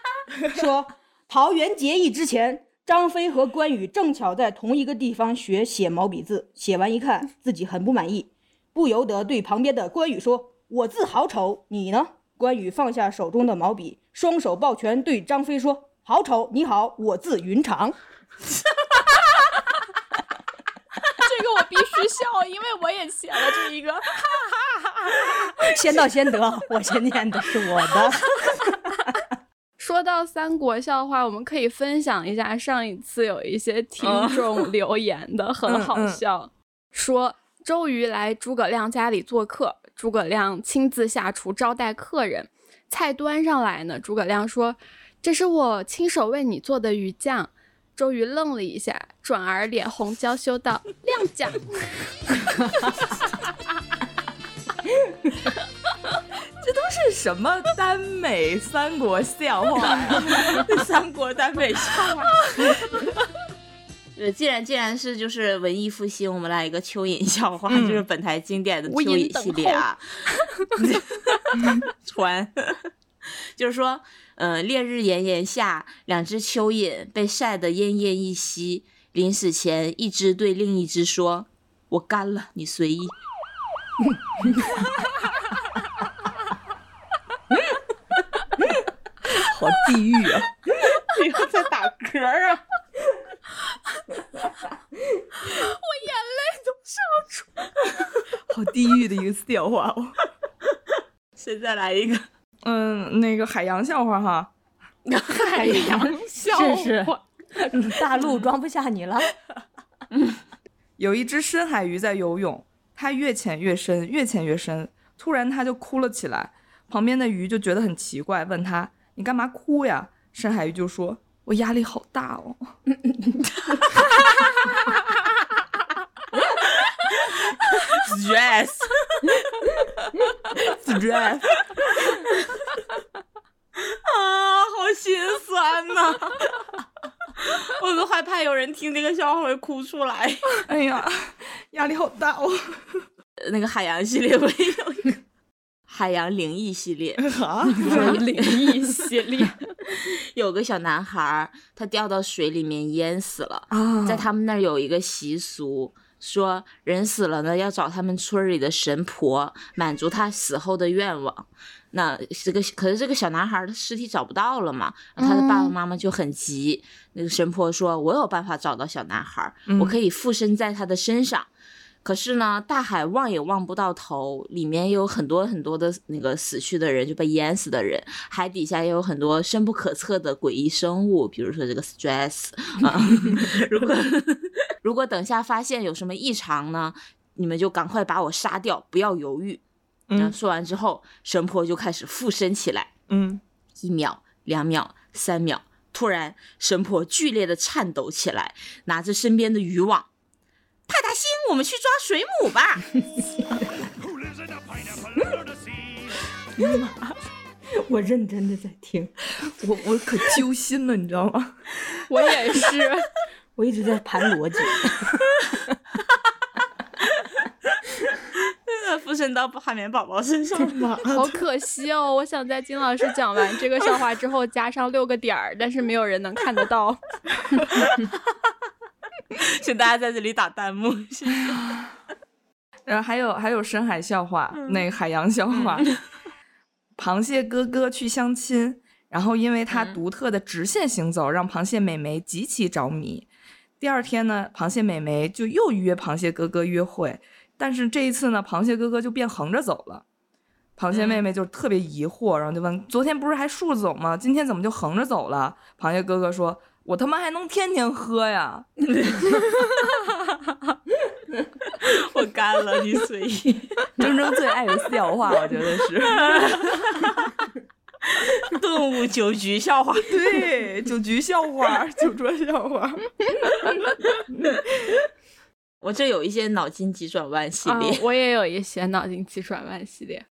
说，桃园结义之前，张飞和关羽正巧在同一个地方学写毛笔字，写完一看自己很不满意，不由得对旁边的关羽说：“我字好丑，你呢？”关羽放下手中的毛笔，双手抱拳对张飞说：“好丑，你好，我字云长。这个我必须笑，因为我也写了这一个。 先到先得，我先念的是我的。说到三国笑话，我们可以分享一哦 嗯下上一次有一些听众留言的，很好笑，说周瑜来诸葛亮家里做客，诸葛亮亲自下厨招待客人。菜端上来呢，诸葛亮说：“这是我亲手为你做的鱼酱。”周瑜愣了一下，转而脸红娇羞道：“亮酱。这什么耽美三国笑话呀？三国耽美笑话。 对，既然既然是就是文艺复兴，我们来一个蚯蚓笑话，嗯就是本台经典的无蚯垠蚓等系列啊。 传，就是说，呃，烈日炎炎下，两只蚯蚓被晒得奄奄一息，临死前，一只对另一只说：“我干了，你随意。”好地 狱啊！不要再打嗝啊！好地狱的一个笑话哦。现在来一个，啊嗯，那个海洋笑话 哈，海洋 笑是是，大陆装不下你了。有一只深海鱼在游泳，它越潜越深，越潜越深，突然它就哭了起来。旁边的鱼就觉得很奇怪，问他：“你干嘛哭呀？”深海鱼就说：“我压力好大哦。 Yes， ”stress。啊，好心酸呐、 我都害怕有人听这个笑话会哭出来。哎呀，压力好大哦。那个海洋系列，我也有一个海洋灵异系列。啊，灵异系列， 有个小男孩儿，他掉到水里面淹死了。嗯啊在他们那儿有一个习俗，说人死了呢要找他们村儿里的神婆，满足他死后的愿望。那这个可是这个小男孩儿的尸体找不到了嘛，他的爸爸妈妈就很急。那个神婆说：“我有办法找到小男孩儿，我可以附身在他的身上。可是呢，大海望也望不到头，里面有很多很多的那个死去的人，就被淹死的人，海底下也有很多深不可测的诡异生物，比如说这个 stress 啊。 如果如果等下发现有什么异常呢，你们就赶快把我杀掉，不要犹豫。嗯那说完之后，神婆就开始附身起来，嗯，一秒、两秒、三秒，突然神婆剧烈的颤抖起来，拿着身边的渔网。派大星，我们去抓水母吧！ 我认真的在 听，我我可揪心了，你知道吗？我也是。我一直在盘逻 辑。附身到海绵宝宝身上了。好可惜哦！我想在金老师讲完这个笑话之后加上六个点儿，但是没有人能看得到。请大家在这里打弹幕， 谢谢。然后还有还有深海笑话，那个海洋笑话， 螃蟹哥哥去相亲，然后因为它嗯独特的直线行走，让螃蟹美眉极其着迷。第二天呢，螃蟹美眉就又约螃蟹哥哥约会，但是这一次呢，螃蟹哥哥就变横着走了。螃蟹妹妹就特别疑惑，然后就问：“昨天不是还竖着走吗？今天怎么就横着走了？”螃蟹哥哥说：“我他妈还能天天喝呀！”我干了，你随意。 铮铮最爱的笑话，我觉得是。顿悟酒局笑话， 对，酒局笑话，酒桌笑话。我这有一些脑筋急转弯系列，啊我也有一些脑筋急转弯系列。